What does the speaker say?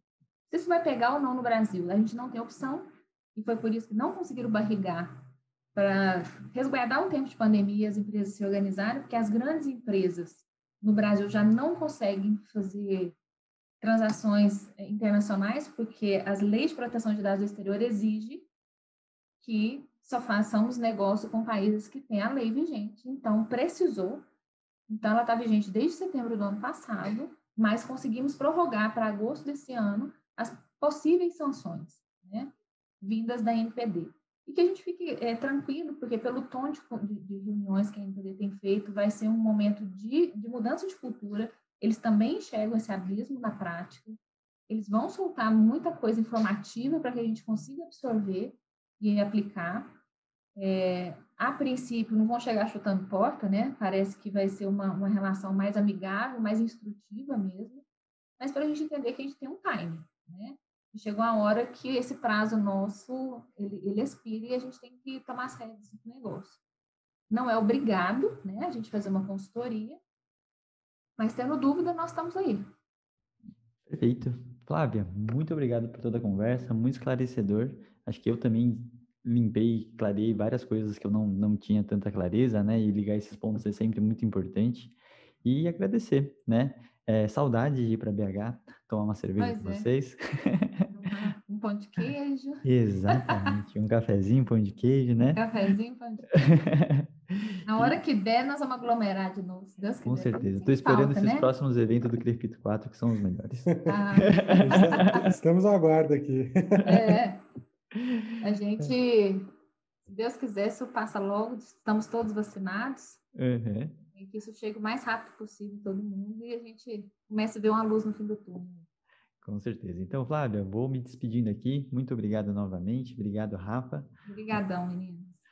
Se isso vai pegar ou não no Brasil. A gente não tem opção, e foi por isso que não conseguiram barrigar para resguardar um tempo de pandemia, as empresas se organizaram, porque as grandes empresas no Brasil já não conseguem fazer transações internacionais, porque as leis de proteção de dados do exterior exigem que só façamos negócio com países que têm a lei vigente. Então, precisou. Então, ela está vigente desde setembro do ano passado, mas conseguimos prorrogar para agosto desse ano as possíveis sanções, né, vindas da NPD. E que a gente fique é, tranquilo, porque pelo tom de, de, reuniões que a NPD tem feito, vai ser um momento de, de mudança de cultura. Eles também enxergam esse abismo na prática. Eles vão soltar muita coisa informativa para que a gente consiga absorver e aplicar. É, a princípio, não vão chegar chutando porta, né? Parece que vai ser uma, uma relação mais amigável, mais instrutiva mesmo, mas para a gente entender que a gente tem um time, né? chegou a hora que esse prazo nosso, ele, ele expira e a gente tem que tomar as rédeas do negócio. Não é obrigado, né, a gente fazer uma consultoria, mas tendo dúvida, nós estamos aí. Perfeito. Flávia, muito obrigado por toda a conversa, muito esclarecedor. Acho que eu também limpei, clarei várias coisas que eu não, não tinha tanta clareza, né? E ligar esses pontos é sempre muito importante. E agradecer, né? É, saudade de ir para BH, tomar uma cerveja pois com é. vocês. Um pão de queijo. Exatamente, um cafezinho, pão de queijo, né? Um cafezinho, pão de queijo. Na hora que der, nós vamos aglomerar de novo, se Deus quiser. Com certeza. Estou esperando falta, esses né? próximos eventos do Crefito 4, que são os melhores. Ah. Estamos à guarda aqui. É. A gente, se Deus quiser, isso passa logo, estamos todos vacinados. Uhum e que isso chegue o mais rápido possível em todo mundo e a gente comece a ver uma luz no fim do túnel. Com certeza. Então, Flávia, vou me despedindo aqui. Muito obrigado novamente. Obrigado, Rafa. Obrigadão, meninos.